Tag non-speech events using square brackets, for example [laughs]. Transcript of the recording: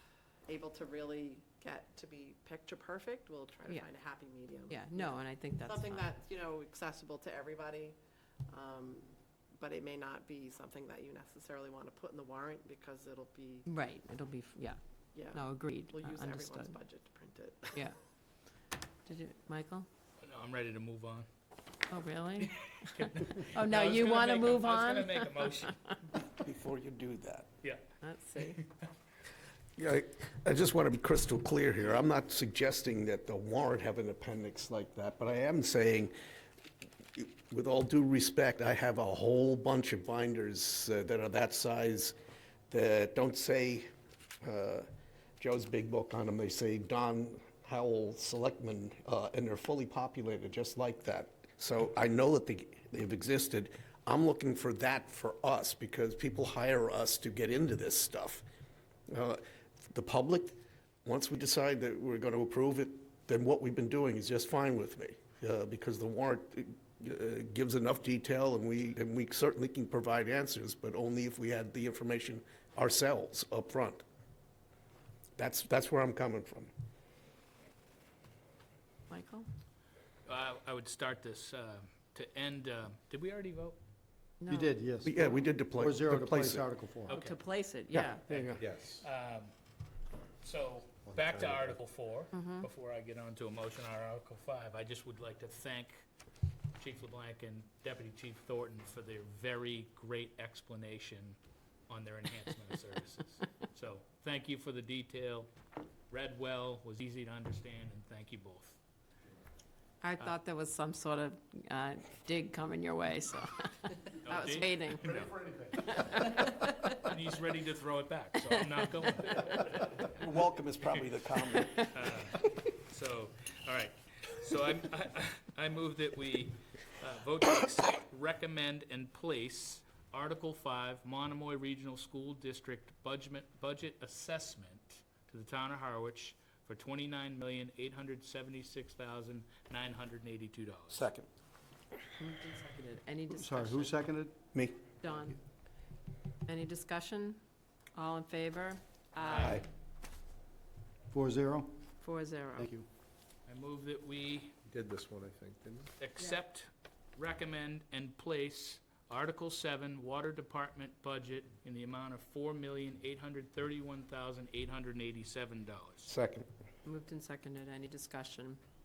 able to really get to be picture perfect, we'll try to Yeah. find a happy medium. Yeah, no, and I think that's Something fine. that's, you know, accessible to everybody, um, but it may not be something that you necessarily want to put in the warrant because it'll be, Right, it'll be, f- yeah, yeah, no, agreed, we'll uh, use everyone's understood. budget to print it. Yeah. Did you, Michael? No, I'm ready to move on. Oh, [laughs] really? [laughs] Oh, I no, was you gonna want to make a- move I was on? gonna make a [laughs] motion. [laughs] before you do that. Yeah. Let's see. [laughs] Yeah, I- I just want to be crystal clear here. I'm not suggesting that the warrant have an appendix like that, but I am saying, with all due respect, I have a whole bunch of binders uh, that are that size that don't say uh, Joe's Big Book on them. They say Don Howell Selectman, uh, and they're fully populated, just like that. So I know that they- they've existed. I'm looking for that for us, because people hire us to get into this stuff. Uh, The public, once we decide that we're going to approve it, then what we've been doing is just fine with me, uh, because the warrant uh, gives enough detail, and we, and we certainly can provide answers, but only if we had the information ourselves up front. That's, that's where I'm coming from. Michael? Uh, I would start this uh, to end, uh, did we already vote? No. You did, yes. But yeah, we did deploy. Four zero to place it. Article four. Oh, Okay. To place it, yeah. There you go. Yes. Um, So, back to Article 4, Mm-hmm. before I get on to a motion on Article 5. I just would like to thank Chief LeBlanc and Deputy Chief Thornton for their very great explanation on their enhancement [laughs] of services. So, thank you for the detail, read well, was easy to understand, and thank you both. I Uh. thought there was some sort of uh, dig coming your way, so [laughs] No I was dig? waiting. No. [laughs] And he's ready to throw it back, so I'm not going there. Welcome is probably the comment. So, all right. So I, I, I move that we uh, vote to accept, recommend, and place Article Five, Monomoy Regional School District Budget, Budget Assessment to the Town of Harwich for twenty-nine million, eight hundred seventy-six thousand, nine hundred and eighty-two dollars. Second. Moved and seconded. Any Sorry, who discussion? seconded? Me? Don? Any discussion? All in favor? Four zero? Four zero. Thank you. I move that we Did this one, I think, didn't we? accept, recommend, and place Article Seven Water Department Budget in the amount of four million, eight hundred thirty-one thousand, eight hundred and eighty-seven dollars. Second. Moved and seconded. Any discussion?